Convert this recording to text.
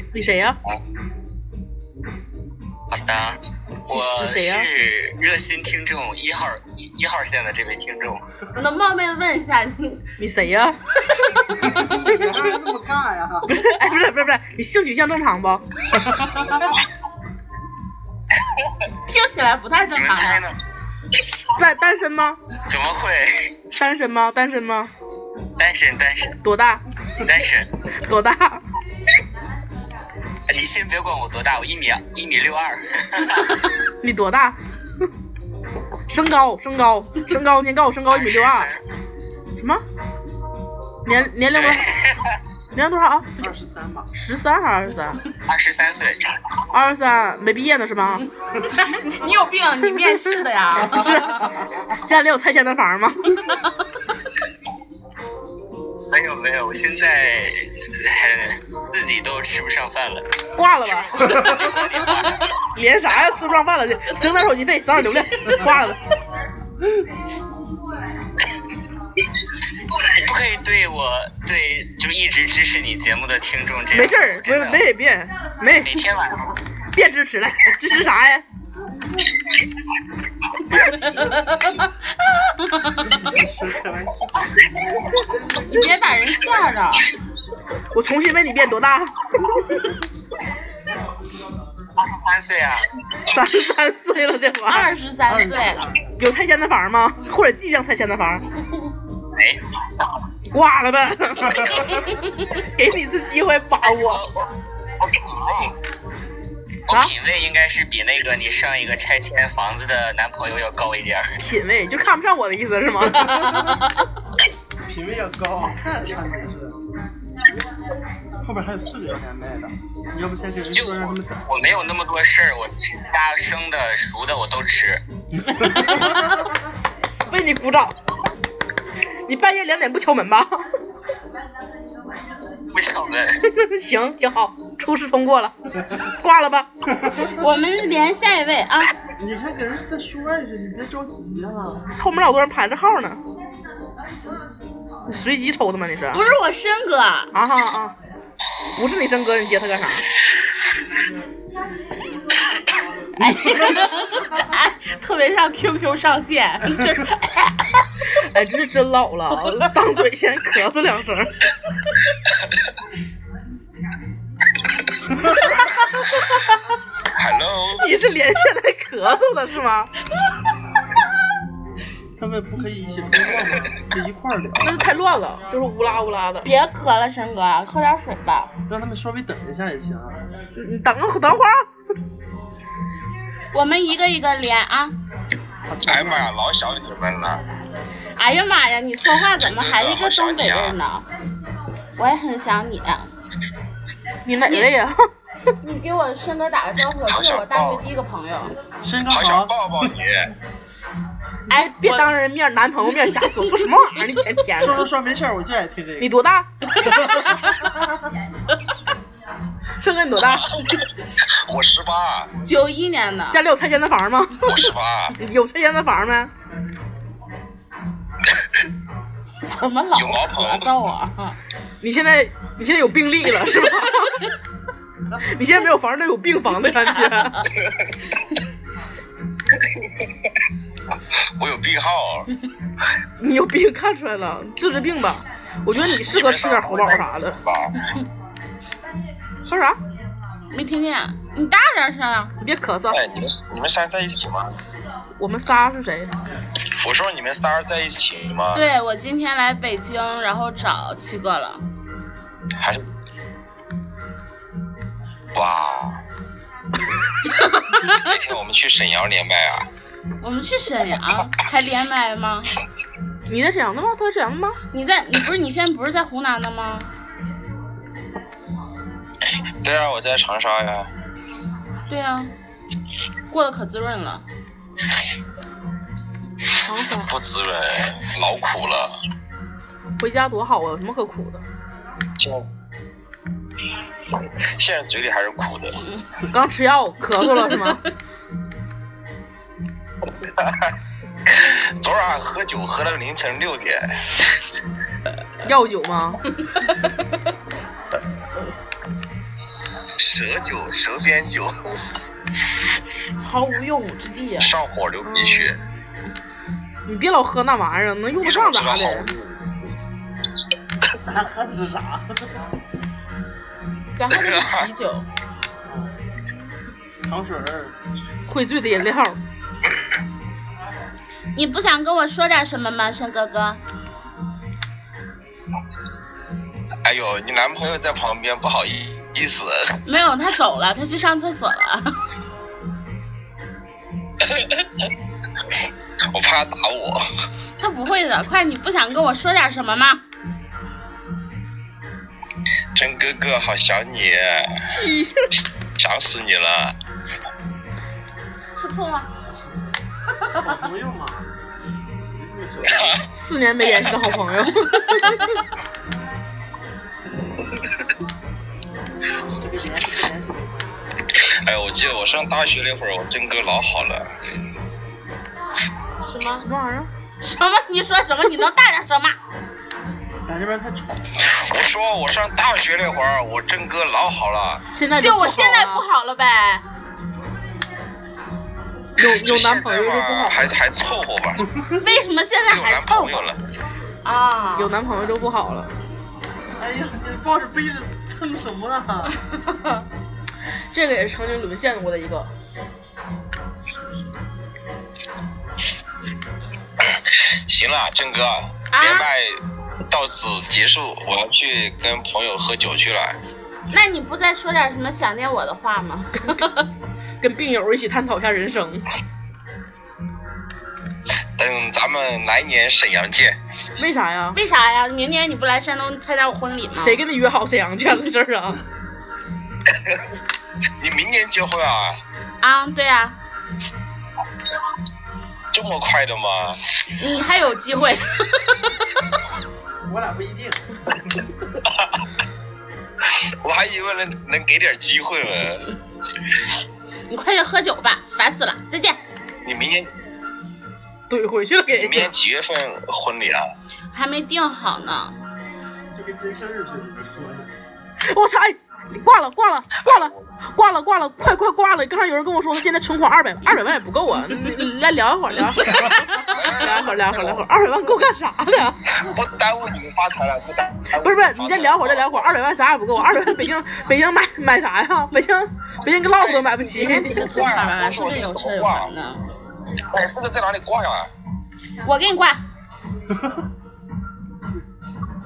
你谁呀、好的，我是谁呀是热心听众一号一一号线的这位听众，我能冒昧的问一下，你你谁呀、 你还那么尬呀？不是，哎，不是不是不是，你性取向正常不？听起来不太正你们常啊猜呀。呢？单单身吗？怎么会单身吗？单身吗？单身单身多大？单身？多大？你先别管我多大，我一米一米 六二，你多大？ 身高，身高，身高，年高，身高一米六二。什么？年年龄多少？年龄多少？啊二十三吧，十三还是二十三？二十三岁，二十三没毕业呢是吧？你有病，你面试的呀？ 不是，家里有拆迁的房吗？没有没有，我现在很自己都吃不上饭了，挂了是吧，不是？别挂电话 连啥呀？吃不上饭了，省点手机费，省点流量，挂了吧。你不可以对我对就一直支持你节目的听众这样，没事儿，真没的没得变，没每天晚上别支持了，支持啥呀？是开玩笑。你别把人吓着。我重新问你一遍，多大？ 二十三岁啊，三十三岁了，这玩意二十三岁，儿有拆迁的房吗？或者即将拆迁的房？哎，挂了呗， 给你一次机会把握。我我品味，哦我啊品味应该是比那个你上一个拆迁房子的男朋友要高一点儿。品味就看不上我的意思是吗？ 品味要高，看着看着是。后边还有四个人连麦的，你要不先给人就说让他们等。我没有那么多事儿，我吃虾生的熟的我都吃。为你鼓掌。你半夜两点不敲门吧？ 不想问，行，挺好，初试通过了，挂了吧。 我们连下一位啊， 你还给人再说一句，你别着急啊！后面老多人排着号呢。你随机抽的吗？你是？啊不是我申哥，哈啊！不是你生哥，你接他干啥？哎，哎特别像 QQ 上线，就是哎，这是真老了，张嘴先咳嗽两声。 Hello，你是连下来咳嗽了是吗？他们不可以一起通话吗？就一块儿聊，那是太乱了，就是乌拉乌拉的。别咳了，申哥，喝点水吧。让他们稍微等一下也行。啊你等会儿等会儿啊，我们一个一个连啊。哎呀妈呀，老想你们了。哎呀妈呀，你说话怎么还是个东北人呢？我也很想你，啊你哪位呀？你给我申哥打个招呼，这是我大学第一个朋友。身高好，抱抱你，哎，别当人面男朋友面瞎说，说什么玩意儿？你天天说说的。说没事儿，我就爱听这你个。多大？胜哥你多大？我十八，九一年的，家里有拆迁的房吗？我十八，有拆迁的房没？怎么老有毛孔咳嗽啊？你现在你现在有病历了是吧？ 你现在没有房，但有病房的感觉。我有病号，你有病看出来了，治治病吧。我觉得你适合吃点胡萝卜啥的。吧？说啥？没听见？啊你大点声啊！你别咳嗽。哎，你们你们仨在一起吗？我们仨是谁？我说你们仨在一起吗？，对我今天来北京，然后找七哥了。还是哇？哦那天我们去沈阳连麦啊，我们去沈阳还连麦吗？你在沈阳的吗？他在沈阳的吗？你在你不是你现在不是在湖南的吗？对啊，我在长沙呀。对啊，过得可滋润了。长沙。不滋润，老苦了。回家多好啊，有什么可苦的？现在现在嘴里还是苦的。刚吃药咳嗽了是吗？昨晚喝酒喝到凌晨六点，药酒吗？蛇酒、蛇鞭酒，毫无用武之地啊！上火流鼻血，你别老喝那玩意儿，能用你得怎上么知道咋好的？物？那喝的是啥？咱喝的是啤酒，糖水儿，会醉的饮料，你不想跟我说点什么吗，生哥哥？ 哎呦，你男朋友在旁边，不好意意思。没有，他走了，他去上厕所了。 我怕他打我。 他不会的，快，你不想跟我说点什么吗？真哥哥，好想你，想死你了。吃醋吗？好朋友 嘛。四年没联系的好 朋友，这个联系联系没关系。哎呦，我记得我上大学那会儿，我真哥老好了。什么什么玩意儿？什么？你说什么？你能大点声吗？咱这边太吵，我说我上大学那会儿，我真哥老好了。现在就不好我现在不了，好了呗。有有男朋友就就现不在吧好，还还凑合 吧。为什么现在有还男凑朋友合了，啊？有男朋友就不好了。哎呀，你抱着杯子蹭什么呢？这个也是曾经沦陷过的一个，行了，真哥，啊连麦到此结束，我要去跟朋友喝酒去了。那你不再说点什么想念我的话吗？跟病友一起探讨一下人生。等咱们来年沈阳见。为啥呀？为啥呀？明年你不来山东参加我婚礼吗？谁跟你约好沈阳见的事儿啊？你明年结婚啊？啊？对啊，这么快的吗？你还有机会。 我俩不一定。我还以为能能给点机会呢。你快去喝酒吧，烦死了！再见。你明年怼回去了给你人明家年。几月份 婚礼啊？还没定好呢。这跟真事儿似的，你说的。我操！哎，挂了，挂了，挂了，挂了，挂了，快快挂了！刚才有人跟我说，他现在存款二百万，二百万也不够啊！你你你来聊一会儿，聊一会儿， 聊一会儿，聊一会儿，聊 一会儿，二百万够干啥的？不耽误你们发财了，不耽耽误不是不是，你你们发财了再聊会儿，再聊会儿，二百万啥也不够，二百万北京北京买买啥呀？北京北京个烙都买不起。人家只是存款吧，说这有车有房呢。哎，这个在哪里挂呀、我给你挂，嗯